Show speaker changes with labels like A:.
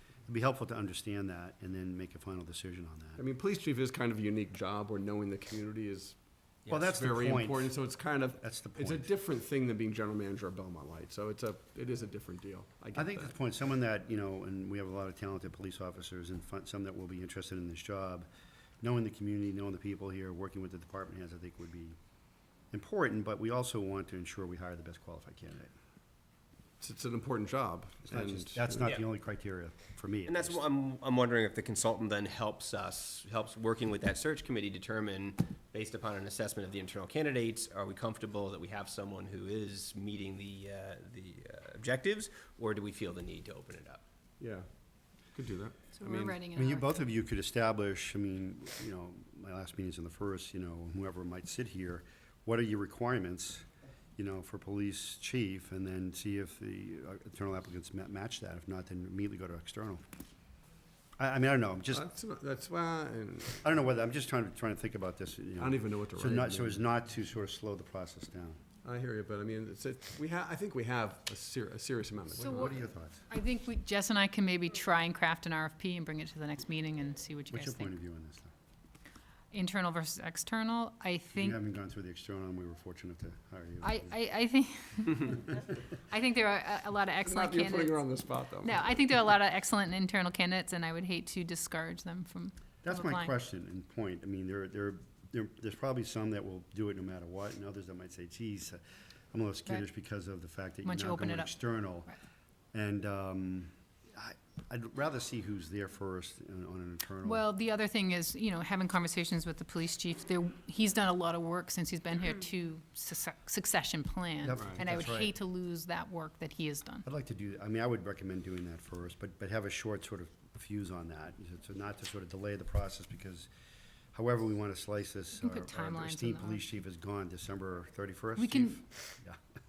A: It'd be helpful to understand that and then make a final decision on
B: I
A: that.
B: mean, police chief is kind of a unique job where knowing the community is
A: Well, that's the
B: very
A: point.
B: important, so it's kind of,
A: That's the
B: it's a
A: point.
B: different thing than being general manager of Belmont Light, so it's a, it is a different deal. I
A: I
B: get
A: think
B: that.
A: that's the point, someone that, you know, and we have a lot of talented police officers and fun- some that will be interested in this job, knowing the community, knowing the people here, working with the department heads, I think would be important, but we also want to ensure we hire the best qualified candidate.
B: It's, it's an important job.
A: It's not
B: and-
A: just- That's not the
C: Yeah.
A: only criteria for me. at
C: And that's
A: least.
C: what I'm, I'm wondering if the consultant then helps us, helps working with that search committee determine, based upon an assessment of the internal candidates, are we comfortable that we have someone who is meeting the, uh, the uh, objectives? Or do we feel the need to open it up?
B: Yeah, could do that.
D: So
B: I
D: we're
B: mean,
D: writing
A: I
D: an
A: mean, you,
D: RFP.
A: both of you could establish, I mean, you know, my last meeting's on the first, you know, whoever might sit here, what are your requirements, you know, for police chief, and then see if the uh, internal applicants ma- match that, if not, then immediately go to external. I, I mean, I don't know, I'm just,
B: uh, That's, not- that's why, and
A: I don't know whether, I'm just trying to, trying to think about this, you know.
B: I don't even know what to
A: So
B: write.
A: not,
B: I
A: so
B: mean.
A: as not to sort of slow the process down.
B: I hear you, but I mean, it's, it, we have, I think we have a ser- a serious amendment.
D: So
A: What
D: what-
A: are your thoughts?
D: I think we, Jess and I can maybe try and craft an RFP and bring it to the next meeting and see what you
A: What's
D: guys
A: your point of
D: think.
A: view on this? though?
D: Internal versus external, I
A: You
D: think,
A: haven't gone through the external, and we were fortunate to hire you.
D: I, I, I think, I think there are a, a lot of excellent
B: Not that you're putting her
D: candidates.
B: on the spot, though.
D: No, I think there are a lot of excellent internal candidates and I would hate to discourage them from,
A: That's
D: of
A: my
D: applying.
A: question and point. I mean, there, there, there, there's probably some that will do it no matter what, and others that might say, geez, uh, I'm a little skittish because of the fact that
D: Once
A: you're
D: you
A: not
D: open
A: going
D: it up.
A: external.
D: Right.
A: And, um, I, I'd rather see who's there first on on an internal.
D: Well, the other thing is, you know, having conversations with the police chief, there, he's done a lot of work since he's been here
B: Mm-hmm.
D: to succe- succession plan.
A: Yep,
D: And I would
A: that's right.
D: hate to lose that work that he has done.
A: I'd like to do, I mean, I would recommend doing that first, but, but have a short sort of fuse on that, so not to sort of delay the process, because however we want to slice this,
D: We can
A: our-
D: put timelines
A: our
D: on
A: esteemed
D: that.
A: police chief is gone December thirty-first,
D: We can-
A: chief? Yeah,